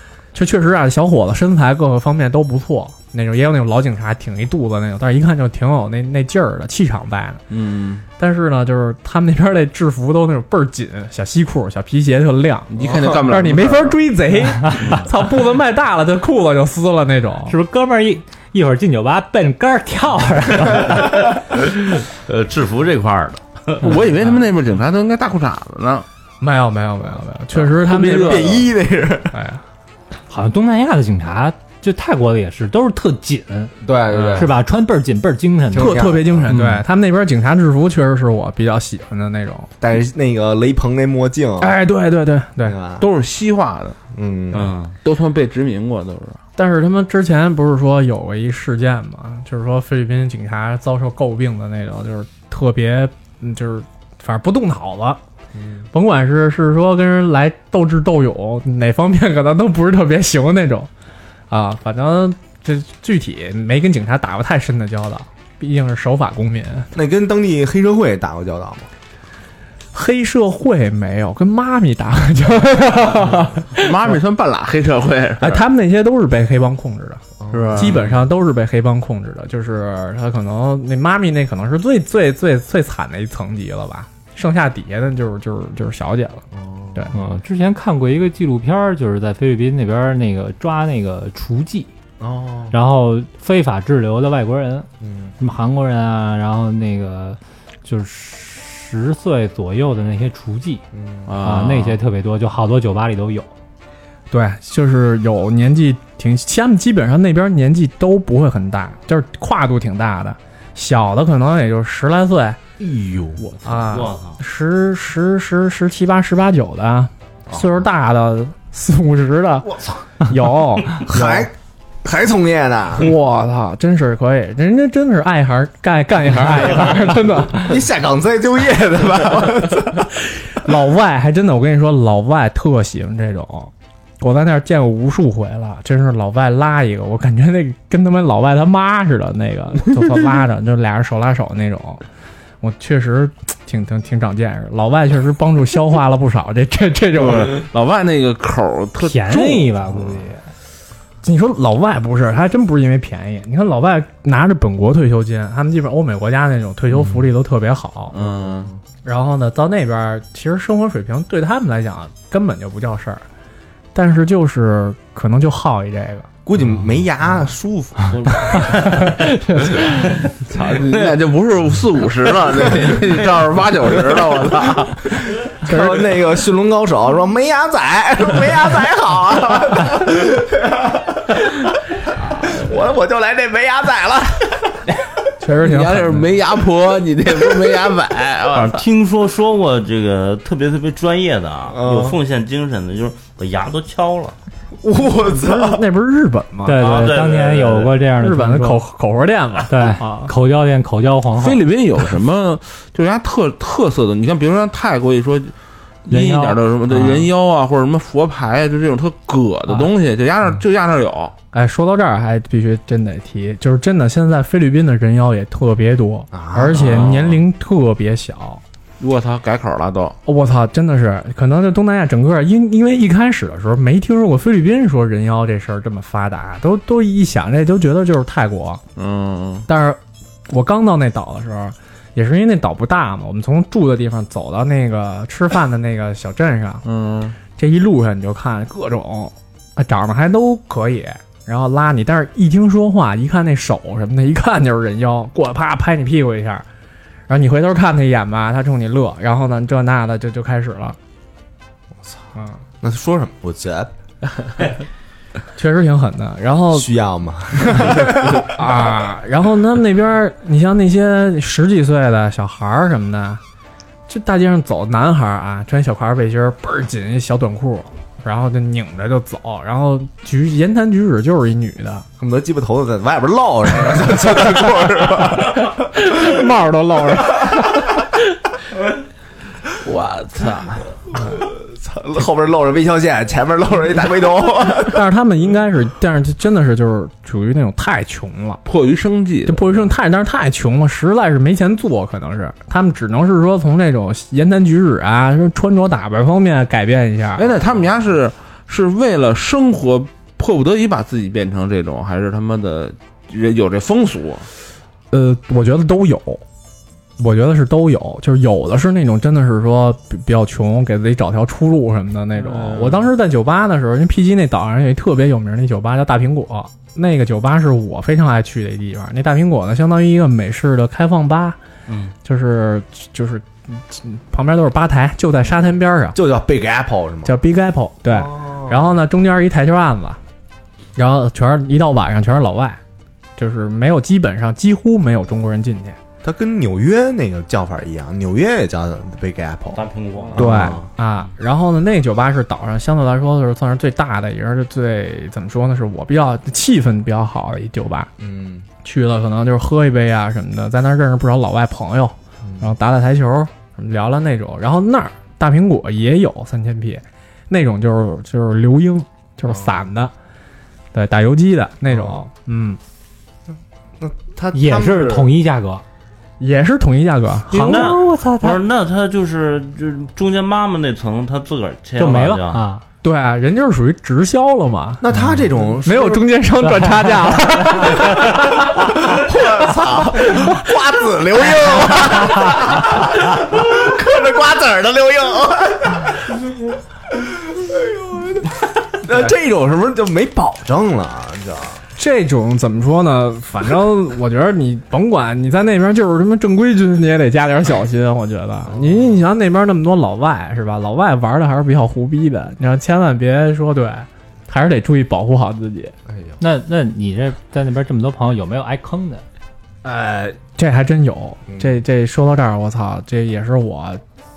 这确实啊，小伙子身材各个方面都不错，那种也有那种老警察挺一肚子那种，但是一看就挺有那那劲儿的气场在的。嗯，但是呢，就是他们那边那制服都那种倍儿紧，小西裤、小皮鞋特亮，一看就干不了什么事儿。但是你没法追 贼，操，步子迈大了，这裤子就撕了那种。是不是哥们儿一一会儿进酒吧奔杆儿跳上？呃，制服这块儿的，我以为他们那边警察都应该大裤衩子呢，没有没有没有没有，确实他们那个便衣那是，哎，好像东南亚的警察，就泰国的也是，都是特紧， 对对对，是吧？穿倍儿紧，倍儿精神的。特挺特别精神。嗯对他们那边警察制服确实是我比较喜欢的那种。戴着那个雷朋那墨镜，哎，对对对对对，吧？都是西化的，嗯，嗯，都他妈被殖民过，都是。但是他们之前不是说有过一事件嘛，就是说菲律宾警察遭受诟病的那种，就是特别，嗯就是反正不动脑子。甭管是是说跟人来斗智斗勇，哪方面可能都不是特别行那种，啊，反正这具体没跟警察打过太深的交道，毕竟是守法公民。那跟当地黑社会打过交道吗？黑社会没有跟妈咪打过交道，妈咪算半拉黑社会，哎，他们那些都是被黑帮控制的。是吧？基本上都是被黑帮控制的，就是他可能那妈咪那可能是最最最最惨的一层级了吧，剩下底下的就是就是就是小姐了。哦嗯，之前看过一个纪录片儿，就是在菲律宾那边儿那个抓那个雏妓，哦，然后非法滞留的外国人，嗯，什么韩国人啊，然后那个就是十岁左右的那些雏妓啊，那些特别多，就好多酒吧里都有。对，就是有年纪挺，他们基本上那边年纪都不会很大，就是跨度挺大的，小的可能也就十来岁哎呦，我操啊我操，哦十十十十七八、十八九的，岁数大的四五十的，我操，有还还从业呢？我操，真是可以，人家真是爱一行干干一行爱一行，真的。你下岗再就业的吧？老外还真的，我跟你说，老外特喜欢这种。我在那儿见过无数回了，真是老外拉一个，我感觉那个跟他们老外他妈似的，那个就说拉着，就俩人手拉手那种。我确实挺挺挺长见识，老外确实帮助消化了不少这这这种。老外那个口儿特便重宜吧，估计。哎你说老外不是，他还真不是因为便宜。你看老外拿着本国退休金，他们基本欧美国家那种退休福利都特别好，嗯，然后呢，到那边儿其实生活水平对他们来讲根本就不叫事儿，但是就是可能就好一这个。 估计没牙舒服，操，那就不是四五十了，这这照是八九十了，我操！ 说那个驯龙高手说没牙仔，没牙仔好 啊！我我就来这没牙仔了。确实你挺要狠是的。没牙婆，你这不是没牙仔，我反正啊听说说过这个特别特别专业的啊，嗯有奉献精神的，就是把牙都敲了，我操！那不是日本吗？对啊对对当年有过这样的啊日本的传口说口活店嘛。对啊口交店口交皇后菲，律宾有什么就是它特特色的？你看，比如说泰国一说阴人一妖点的什么对啊人妖啊，或者什么佛牌，就这种特葛的东西，就压那就压那有。哎，说到这啊儿还必须真得提，就是真的现在菲律宾的人妖也特别多，啊而且哦年龄特别小。我操，改口了都。哦我操，真的是，可能就东南亚整个，因因为一开始的时候没听说过菲律宾说人妖这事儿这么发达，都都一想这都觉得就是泰国。嗯，但是我刚到那岛的时候，也是因为那岛不大嘛，我们从住的地方走到那个吃饭的那个小镇上，嗯，这一路上你就看各种，啊，长得还都可以，然后拉你，但是一听说话，一看那手什么的，一看就是人妖，过来啪拍你屁股一下，然后你回头看他一眼吧，他冲你乐，然后呢这那的就就开始了。我操，那说什么？我觉得确实挺狠的。然后需要吗？啊，然后他们那边儿，你像那些十几岁的小孩儿什么的，就大街上走，男孩儿啊，穿小垮背心儿，倍儿紧，一小短裤，然后就拧着就走，然后举言谈举止就是一女的，恨不得鸡巴头子在外边露着，帽儿都露着，我操！操，后边露着微笑线，前面露着一大背头。但是他们应该是，但是就真的是就是属于那种太穷了。迫于生计这，破学生太，但是太穷了，实在是没钱做，可能是他们只能是说从这种言谈举止啊，说穿着打扮方面改变一下。哎，那他们家是是为了生活迫不得已把自己变成这种，还是他妈的人有这风俗？呃，我觉得都有，我觉得是都有，就是有的是那种真的是说比比较穷，给自己找条出路什么的那种。我当时在酒吧的时候，因为 PG 那岛上有一特别有名的酒吧叫大苹果，那个酒吧是我非常爱去的一地方。那大苹果呢，相当于一个美式的开放吧，嗯，就是就是嗯旁边都是吧台，就在沙滩边上，就叫 Big Apple 是吗？叫 Big Apple，对。然后呢，中间一台球案子，然后全是一到晚上全是老外，就是没有基本上几乎没有中国人进去。它跟纽约那个叫法一样，纽约也叫 Big Apple。大苹果，对啊啊，然后呢，那酒吧是岛上相对来说就是算是最大的，也是最怎么说呢，是我比较气氛比较好的一酒吧。嗯，去了可能就是喝一杯啊什么的，在那儿认识不少老外朋友，嗯然后打打台球，什么聊聊那种。然后那儿大苹果也有三千 P，那种就是就是流英，就是散哦的，对，打游击的那种，嗯，它也是啊统一一价格。也是统一价格。哎那韩国我操，不是，那他就是就是中间妈妈那层，他自个儿切就没了了啊！对啊，人就是属于直销了嘛，那它这种没有中间商赚差价了。瓜子刘英，嗑着瓜子儿的刘英。哎呦，那这种是不是就没保证了？啊你知道吗？这种怎么说呢？反正我觉得你甭管你在那边就是什么正规军，你也得加点小心。我觉得你你想那边那么多老外是吧？老外玩的还是比较胡逼的，你要千万别说对，还是得注意保护好自己。哎呦，那那你这在那边这么多朋友，有没有挨坑的？哎，这还真有，嗯这这说到这儿，我操，这也是我